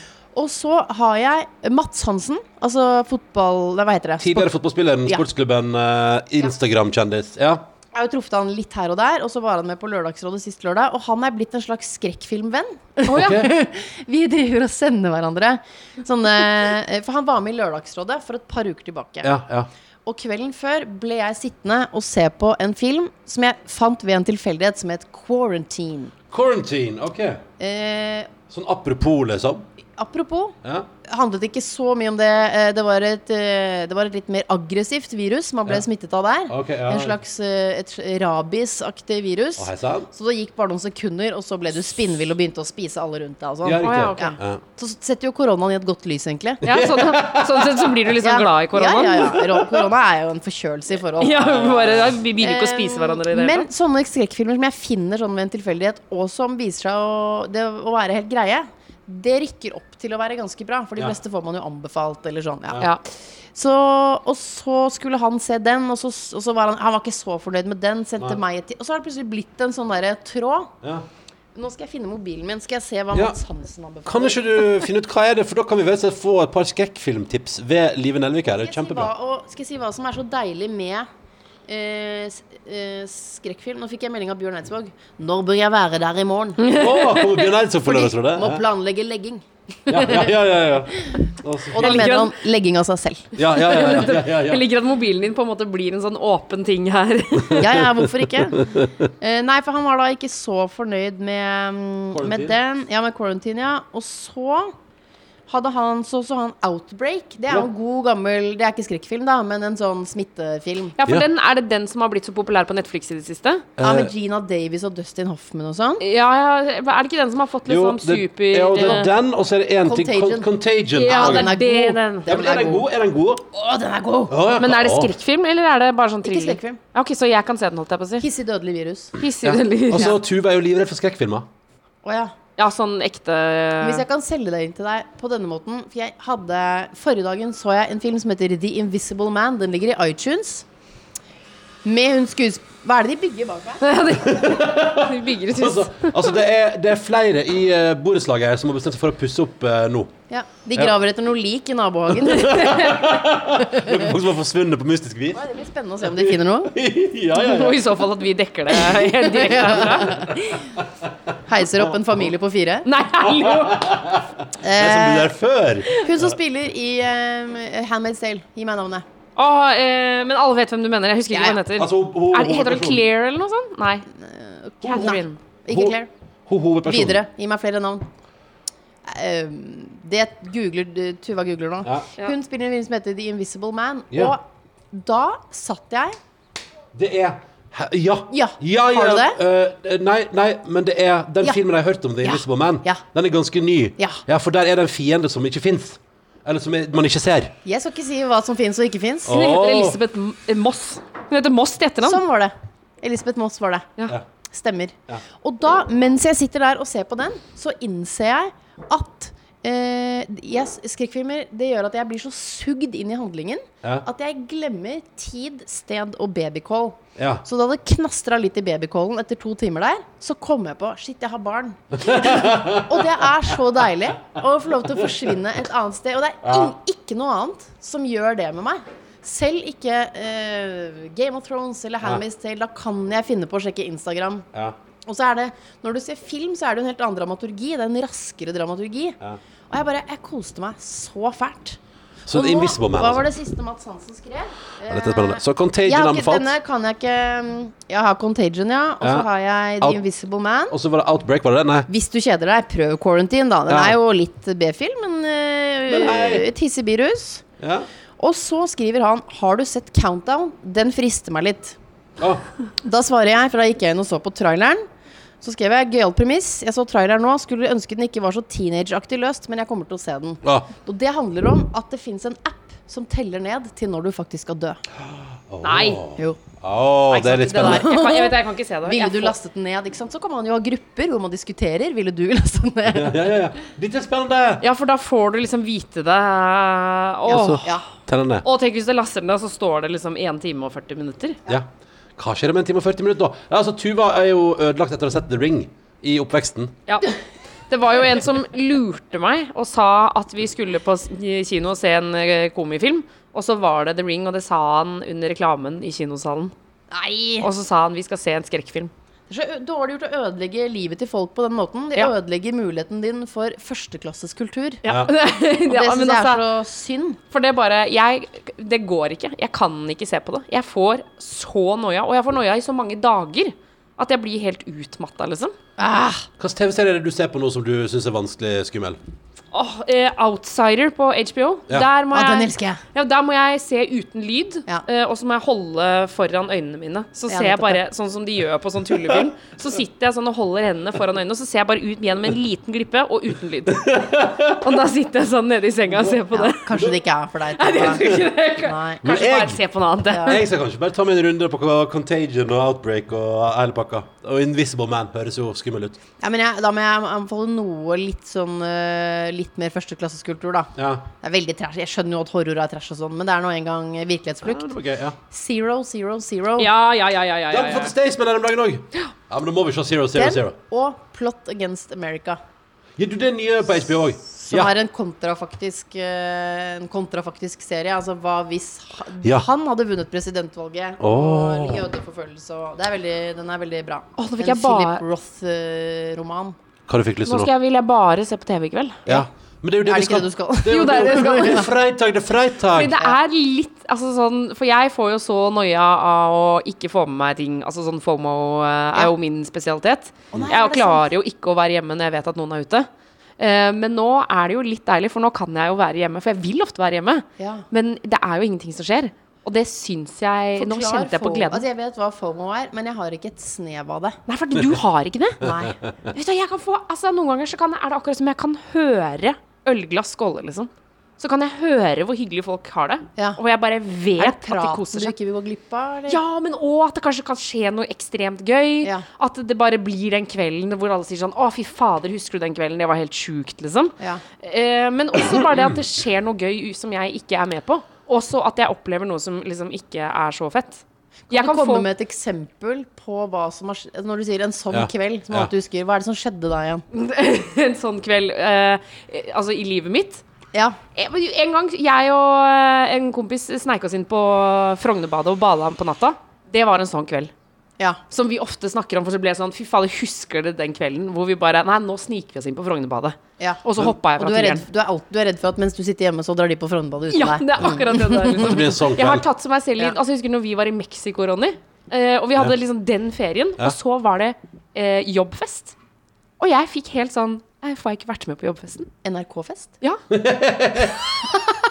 Og så har jeg Mats Hansen, altså fotball... Nei, hva heter det? tidligere fotballspilleren, Ja. sportsklubben, eh, Instagram-kjendis. Ja. Jeg har jo truffet han litt her og der, og så var han med på Lørdagsrådet sist lørdag. Og han er blitt en slags skrekkfilmvenn. Å, ja. Vi driver og sender hverandre sånne eh, For han var med i Lørdagsrådet for et par uker tilbake. Ja, ja. Og kvelden før ble jeg sittende og se på en film som jeg fant ved en tilfeldighet, som het Quarantine. Quarantine, OK. Eh, Sånn apropos, liksom. apropos, Ja. handlet ikke så mye om det. Eh, Det var et, eh, det var et litt mer aggressivt virus man ble Ja. smittet av der. Ok, ja. En slags eh, et rabiesaktig virus. Å, hei sann. Så det gikk bare noen sekunder, og så ble du spinnvill og begynte å spise alle rundt deg. Og sånn. Ja, riktig. ja, ok. Ja. Ja. Så setter jo koronaen i et godt lys, egentlig. ja sånn, sånn sett så blir du liksom glad i koronaen. Ja, ja, ja. Ro- Korona er jo en forkjølelse i forhold. Ja, bare, da begynner ikke å spise hverandre i det Men hele tatt. sånne skrekkfilmer som jeg finner sånn ved en tilfeldighet, og som viser seg å, det, å være helt greie, det rykker opp til å være ganske bra. For de Ja. fleste får man jo anbefalt, eller sånn. Ja. Ja. Så, og så skulle han se den, og så, og så var han, han var ikke så fornøyd med den. Sendte Nei. meg et til. Og så har det plutselig blitt en sånn derre tråd. Ja. Nå skal jeg finne mobilen min, skal jeg se hva Ja. Mads Hansen anbefaler. Kan ikke du finne ut hva er det, for da kan vi vel se- få et par skrekkfilmtips ved Live Nelvik her. Det er jo skal jeg, si hva, kjempebra. og, skal jeg si hva som er så deilig med eh, s- eh, skrekkfilm. Nå fikk jeg melding av Bjørn Eidsvåg. 'Når bør jeg være der i morgen?' Å, kommer Bjørn Eidsvåg på Fordi lørdagsrådet? må planlegge legging. Ja, ja, ja. ja, ja. Altså, Og da Jeg liker mener at- han legging av seg selv. ja, ja, ja, ja, ja, ja, ja. Jeg liker at mobilen din på en måte blir en sånn åpen ting her. Ja, ja, hvorfor ikke? Eh, nei, for han var da ikke så fornøyd med, mm, med Quarantine. den. Ja, med quarantine, ja. Og så hadde han så så han Outbreak. Det er Ja. jo en god gammel Det er ikke skrekkfilm, da, men en sånn smittefilm. Ja, for Ja. den er det den som har blitt så populær på Netflix i det siste? Ja, Eh. med Gina Davies og Dustin Hoffman og sånn. Ja, ja, er det ikke den som har fått litt Jo, sånn det- super ja, det eh, var den, og så er det én ting Con- Contagion. Contagion. Ja, Ok. den er det, den. Ja, men er den god? Er den god? Å, den er god! Å, ja. Men er det Å. skrekkfilm, eller er det bare sånn thriller? skrekkfilm. Ja, Ok, så jeg kan se den, holdt jeg på å si. Hissig dødelig virus. Hissig Ja. eller Altså, Tuva er jo livredd for skrekkfilmer. Å ja. Ja, sånn ekte Hvis jeg kan selge det inn til deg på denne måten For jeg hadde Forrige dagen så jeg en film som heter The Invisible Man. Den ligger i iTunes. Med hun skuesp... Hva er det de bygger bak meg? Vi bygger et hus. Altså, altså det, er, det er flere i uh, borettslaget her som har bestemt seg for å pusse opp eh, nå. Ja, De graver etter noe lik i nabohagen. Det Noen folk som har forsvunnet på mystisk vis. blir spennende å se om de finner noe. ja, ja, ja. Og i så fall at vi dekker det helt direkte herfra. Heiser opp en familie på fire. Nei, hallo! Det er som Eh, det der før. hun som spiller i eh, Handmaid's Tale. Gi meg navnet. Å, eh, men alle vet hvem du mener. Jeg husker ikke Ja, ja. hva hun heter. Altså, ho- ho- er, det- heter hun hovedpersonen. Claire eller noe sånt? Nei. Catherine. Ikke Claire. Ho hovedpersonen. Videre. Gi meg flere navn. Eh, det googler Tuva googler nå. Ja. Ja. Hun spiller en film som heter The Invisible Man. Ja. Og da satt jeg Det er Hæ? Ja. Ja. ja, Har du ja. Eh, nei, nei, men det er den Ja. filmen jeg har hørt om, The Ja. Invisible Man. Ja. Den er ganske ny. Ja. For der er det en fiende som ikke fins. Eller som er- man ikke ser. Jeg skal ikke si hva som fins og ikke fins. Hun heter Åh. Elisabeth M- eh, Moss. Hun heter Moss til etternavn. Sånn var det. Elisabeth Moss var det. Ja. Stemmer. Ja. Og da, mens jeg sitter der og ser på den, så innser jeg at eh, jeg- skrekkfilmer det gjør at jeg blir så sugd inn i handlingen Ja. at jeg glemmer tid, sted og babycall. Ja. Så da det knastra litt i babycallen etter to timer der, så kom jeg på shit, jeg har barn. og det er så deilig å få lov til å forsvinne et annet sted. Og det er ing- ikke noe annet som gjør det med meg. Selv ikke eh, Game of Thrones eller Handmaid's Tale. Da kan jeg finne på å sjekke Instagram. Ja. Og så er det, når du ser film, så er det jo en helt annen dramaturgi. Det er en raskere dramaturgi. Ja. Og jeg bare, jeg koste meg så fælt. Så Og The nå- Invisible Man. Hva var altså. det siste Mads Hansen skrev? Ja, dette er spennende. Så Contagion Jeg har ikke, anbefalt. denne kan jeg ikke Jeg har Contagion, ja. Og så Ja. har jeg The Out- Invisible Man. Og så var det Outbreak, var det det? Nei. Hvis du kjeder deg, prøv Quarantine, da. Den Ja. er jo litt B-film, men Men uh, hei. et hissig virus. Ja. Og så skriver han 'Har du sett Countdown?' Den frister meg litt. Å, Da svarer jeg, for da gikk jeg inn og så på traileren. Så skrev jeg 'gøyal premiss'. Jeg så traileren nå. Skulle ønske den ikke var så teenageaktig løst, men jeg kommer til å se den. å. Og det handler om at det fins en app som teller ned til når du faktisk skal dø. Nei. Jo. Å, det er litt Det der, jeg, spennende. kan, jeg vet jeg kan ikke se det. Ville Jeg du får- lastet den ned? ikke sant? Så kan man jo ha grupper hvor man diskuterer. Ville du lastet den ned? Ja, ja, ja. Dette er spennende! Ja, for da får du liksom vite det. Åh. så- Ja. Tenn den ned. Og tenk hvis det laster ned, så står det liksom 1 time og 40 minutter. Ja. Hva skjer om en time og 40 minutter, da? Ja, altså, Tuva er jo ødelagt etter å ha sett The Ring i oppveksten. Ja. Det var jo en som lurte meg og sa at vi skulle på s- kino og se en eh, komifilm. Og så var det The Ring, og det sa han under reklamen i kinosalen. Nei! Og så sa han vi skal se en skrekkfilm. Det er så ø- dårlig gjort å ødelegge livet til folk på den måten. De Ja. ødelegger muligheten din for førsteklasses kultur. Ja. Og det Ja, synes men altså, jeg er så synd. For det bare jeg, Det går ikke. Jeg kan ikke se på det. Jeg får så noia. Og jeg får noia i så mange dager at jeg blir helt utmatta, liksom. Ah, Hvilken TV-serie er det du ser på nå som du syns er vanskelig skummel? Åh, eh, Outsider på HBO. Ja. Der må Ja, den jeg elsker jeg. Ja, der må jeg se uten lyd, Ja. eh, og så må jeg holde foran øynene mine. Så Ja, ser jeg nettopp bare, sånn som de gjør på sånn tullefilm, så sitter jeg sånn og holder hendene foran øynene, og så ser jeg bare ut gjennom en liten glippe og uten lyd. Og da sitter jeg sånn nede i senga og ser på ja, det. kanskje det ikke er for deg. Tara. Nei. Men Kanskje jeg- bare se på noe annet. jeg. Jeg skal kanskje bare ta meg en runde på hva Contagion og Outbreak og hele pakka. Og Invisible Man høres jo skummel ut. Ja, men jeg, da må jeg anbefale noe litt sånn ø, Litt mer førsteklasses kultur, da. Ja. Det er veldig trash. Jeg skjønner jo at horror er trash og sånn, men det er nå engang Ja, virkelighetsflukt. det var gøy, ja. Zero, zero, zero. Ja, ja, ja, ja, ja, Jeg ja, har fått ja. Staysman her om dagen òg. Ja, men da må vi se Zero Zero Den Zero. og Plot Against America. Gir du det nye på HBO òg? Som Ja. er en kontrafaktisk, eh, en kontrafaktisk serie. Altså hva hvis ha- Ja. han hadde vunnet presidentvalget Åh. og jødeforfølgelse og det er veldig, Den er veldig bra. Åh, nå fikk en jeg bare- Philip eh, Roth-roman. Hva har du fikk lyst Nå til skal nå? jeg, vil jeg bare se på TV i kveld. Ja. Men det er jo det, Er det vi skal. ikke det du skal? er Jo, det er det jeg skal. Det er freitag, det er Fordi freitag. det er litt altså sånn, For jeg får jo så noia av å ikke få med meg ting. Altså sånn FOMO eh, er jo min spesialitet. jeg klarer jo ikke å være hjemme når jeg vet at noen er ute. Eh, Men nå er det jo litt deilig, for nå kan jeg jo være hjemme. For jeg vil ofte være hjemme. Ja. Men det er jo ingenting som skjer. Og det syns jeg Nå Forklar kjente jeg på FOMO. gleden. Altså, jeg vet hva FOMO er, men jeg har ikke et snev av det. Nei, for du har ikke det. Nei. Vet du, hva, jeg kan få, altså Noen ganger så kan, er det akkurat som jeg kan høre ølglass skåle, liksom. Så kan jeg høre hvor hyggelig folk har det. Ja. Og jeg bare vet Er det at de praten koser du seg. ikke vil gå glipp av? eller? Ja, men òg at det kanskje kan skje noe ekstremt gøy. Ja. At det bare blir den kvelden hvor alle sier sånn Å, fy fader, husker du den kvelden? Det var helt sjukt, liksom. Ja. Eh, men også bare det at det skjer noe gøy som jeg ikke er med på. Også at jeg opplever noe som liksom ikke er så fett. Jeg Kan du komme få- med et eksempel på hva som har skjedd Når du sier 'en sånn Ja. kveld', som Ja. alt du husker, hva er det som skjedde da igjen? en sånn kveld eh, eh, Altså i livet mitt. Ja. Eh, men En gang jeg og eh, en kompis sneik oss inn på Frognerbadet og bada på natta. Det var en sånn kveld. ja. Som vi ofte snakker om, for så ble det sånn Fy fader, husker du den kvelden hvor vi bare Nei, nå sniker vi oss inn på Frognerbadet. ja. Og så hoppa jeg fra Og du er, redd, tieren. du, er alt, du er redd for at mens du sitter hjemme, så drar de på Frognerbadet uten Ja, deg? det er akkurat det der. Liksom. Det blir en sånn Jeg har kveld. tatt som meg selv litt Ja. Altså, jeg husker når vi var i Mexico, Ronny. eh, og vi hadde liksom den ferien. Ja. Og så var det eh, jobbfest. Og jeg fikk helt sånn Nei, får jeg ikke vært med på jobbfesten? NRK-fest? Ja. og